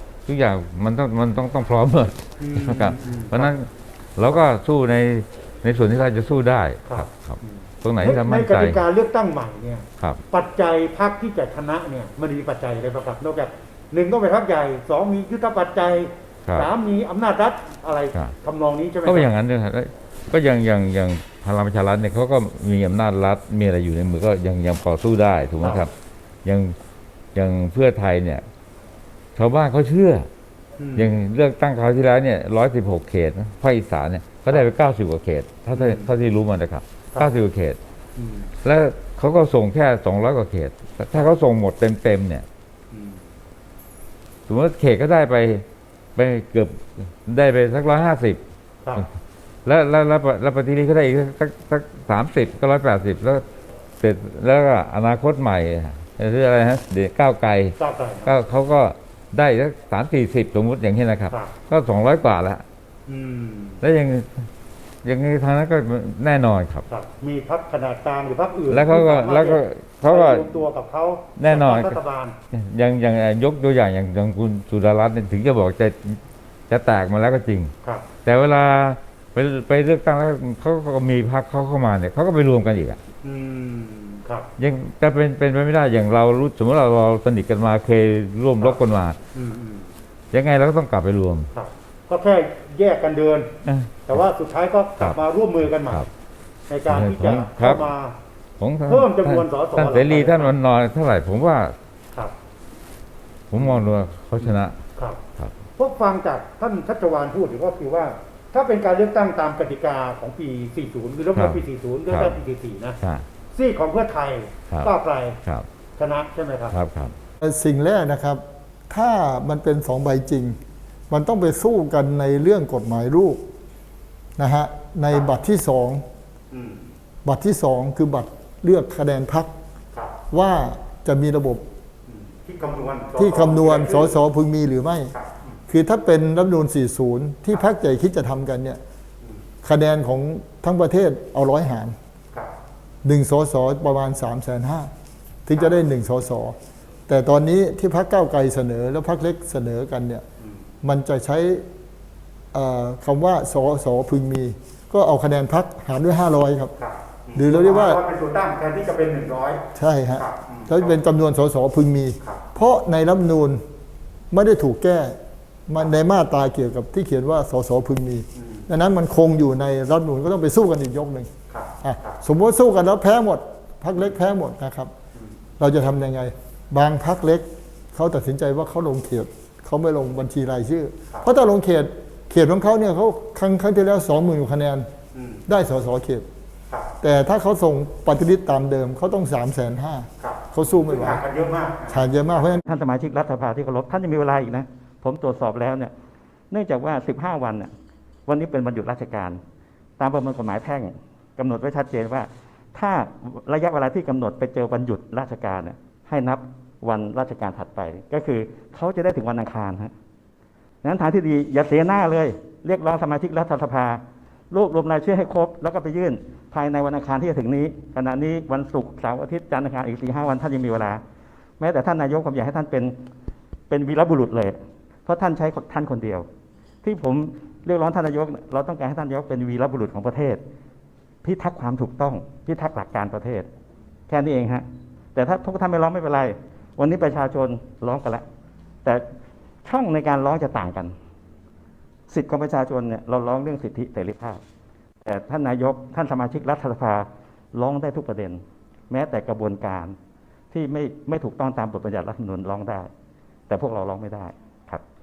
ทุกอย่างมันต้องมันต้องต้องพร้อมหมดนะครับเพราะฉะนั้นเราก็สู้ในในส่วนที่เราจะสู้ได้ครับ ครับ ตรงไหนที่เราในมั่นกใจติกาเลือกตั้งใหม่เนี่ย ครับ ปัจจัยพรรคที่จะชนะเนี่ยมันมีปัจจัยอะไรบ้างครับนอกจากหนึ่งต้องเป็นพรรคใหญ่สองมียุทธปัจจัยครับสามมีอำนาจรัฐอะไรครับ ทำนองนี้ใช่ไหมก็เป็นอคย่ารับงนั้นด้วยครับแล้วก็อย่างอย่างอย่าง พลังประชารัฐเนี่ยเขาก็มีอำนาจรัฐมีอะไรอยู่ในมือก็ยังยังพอสู้ได้ถูกไหมครับยังยังเพื่อไทยเนี่ย ชาวบ้านเขาเชื่ออืมอย่างเลือกตั้งคราวที่แล้วเนี่ยร้อยสิบหกเขตนะภาคอีสานเนี่ยเขาได้ไปเก้าสิบกว่าเขตเท่าที่เท่าที่รู้มานะครับเก้าสิบกว่าเขตอืมแล้วเขาก็ส่งแค่สองร้อยกว่าเขต ถ้าเขาส่งหมดเต็มๆเนี่ยอืมสมมติเขตก็ได้ไป ไปเกือบได้ไปสักร้อยห้าสิบครับ แล้วแล้วแล้วแล้วปฏิริษีก็ได้อีกสักสักสามสิบก็ร้อยแปดสิบแล้วเสร็จแล้วก็อนาคตใหม่หรืออะไรฮะเดี๋ยวก้าวไกลทราบได้ก็เขาก็ได้สักสามสี่สิบสมมติอย่างนี้นะครับครับก็สองร้อยกว่าแล้วอืมแล้วยังยังไงทางนั้นก็แน่นอนครับครับมีพรรคขนาดกลางหรือพรรคอื่น แล้วเขาก็ที่สมรถแล้วก็จะเขาก็ไปรวมตัวกับเขาแน่นอนจัดตั้งรัฐบาลยังยังยกตัวอย่างอย่างอย่างคุณสุดารัตน์เนี่ยถึงจะบอกจะจะแตกมาแล้วก็จริงครับแต่เวลา ไปไปเลือกตั้งแล้วเขาก็มีพรรคเขาเข้ามาเนี่ยเขาก็ไปรวมกันอีกอะอืมครับ ยังจะเป็นเป็นไปไม่ได้อย่างเรารู้สมมติเราเราสนิทกันมาเคยร่วมรบกันมาอืมอืมยังไงเราก็ต้องกลับไปรวม ครับ ก็แค่แยกกันเดิน นะ แต่ว่าสุดท้ายก็กลับครับมาร่วมมือกันใหม่ครับในการที่จะครัเข้าบ มา ของท่านเพิ่มจำนวนสส ท่านเสรีท่านวันนอยเท่าไหร่ผมว่าครับ ผมมองดูว่าเขาชนะ ครับ ครับ พวกฟังจากท่านชัชวานพูดก็คือว่า ถ้าเป็นการเลือกตั้งตามกติกาของปี 40หรือเลือกตั้งปี 40 เลือกตั้งปี 44 นะใช่ซีกของเพื่อไทยครับก้าวไกลครับชนะใช่ไหมครับ ครับครับ สิ่งแรกนะครับ ถ้ามันเป็นสองใบจริง มันต้องไปสู้กันในเรื่องกฎหมายลูกนะฮะในบัตรที่สองอืมบัตรที่สองคือบัตรเลือกคะแนนพักครับว่าจะมีระบบอืมที่คำนวณที่คำนวณสสพึงมีหรือไม่ ครับอืมคือถ้าเป็นรัฐธรรมนูล40 ที่พักใหญ่คิดจะทำกันเนี่ยคะแนนของทั้งประเทศเอาร้อยหารครับหนึ่งสสประมาณ3ามแสนห้าถึงจะได้หนึ่งสสแต่ตอนนี้ที่พักเก้าวไกลเสนอแล้วพักเล็กเสนอกันเนี่ยมันจะใช้เอ่อคำว่าสสพึงมี ก็เอาคะแนนพักหารด้วย 500ครับครับ หรือเราเรียกว่าเป็นตัวตั้งแทนที่จะเป็น 100 ใช่ฮะครับอืมแล้วเป็นจำนวนสสพึงมีครับเพราะในรัฐธรรมนูญไม่ได้ถูกแก้ มันในมาตราเกี่ยวกับที่เขียนว่าสสพึงมีดังนั้นมันคงอยู่ในรัฐธรรมนูญก็ต้องไปสู้กันอีกยกหนึ่งครับอะสมมติสู้กันแล้วแพ้หมดพักเล็กแพ้หมดนะครับ เราจะทำยังไง บางพักเล็กเขาตัดสินใจว่าเขาลงเขตเขาไม่ลงบัญชีรายชื่อเพราะถ้าลงเขตเขตของเขาเนี่ยเขาครั้งครั้งที่แล้วสองหมื่นคะแนนอืมได้สสเขตครับแต่ถ้าเขาส่งปฏิริษีตามเดิมเขาต้องสามแสนห้าครับเขาสู้ไม่ซึ่งไหวห่างกันเยอะมากนะทานเยอะมากเพราะฉะนั้นท่านสมาชิกรัฐสภาที่เคารพท่านจะมีเวลาอีกนะ ผมตรวจสอบแล้วเนี่ย เนื่องจากว่า 15 วันน่ะวันนี้เป็นวันหยุดราชการ ตามประมวลกฎหมายแพ่งกำหนดไว้ชัดเจนว่า ถ้าระยะเวลาที่กำหนดไปเจอวันหยุดราชการเนี่ยให้นับวันราชการถัดไป ก็คือเขาจะได้ถึงวันอังคารฮะนั้นทางที่ดีอย่าเสียหน้าเลย เรียกร้องสมาชิกรัฐสภารวบรวมรายชื่อให้ครบ แล้วก็ไปยื่นภายในวันอังคารที่จะถึงนี้ขณะนี้วันศุกร์เสาร์อาทิตย์จันทร์อังคารอีกสี่ห้าวันท่านยังมีเวลา แม้แต่ท่านนายกผมอยากให้ท่านเป็นเป็นวีรบุรุษเลย เพราะท่านใช้ท่านคนเดียว ที่ผมเรียกร้องท่านนายก เราต้องการให้ท่านนายกเป็นวีรบุรุษของประเทศ พิทักษ์ความถูกต้อง พิทักษ์หลักการประเทศ แค่นี้เองฮะ แต่ถ้าพวกท่านไม่ร้องไม่เป็นไร วันนี้ประชาชนร้องกันแล้วแต่ช่องในการร้องจะต่างกัน สิทธิของประชาชนเนี่ยเราร้องเรื่องสิทธิเสรีภาพ แต่ท่านนายกท่านสมาชิกรัฐสภาร้องได้ทุกประเด็น แม้แต่กระบวนการที่ไม่ไม่ถูกต้องตามบทบัญญัติรัฐธรรมนูญร้องได้ แต่พวกเราร้องไม่ได้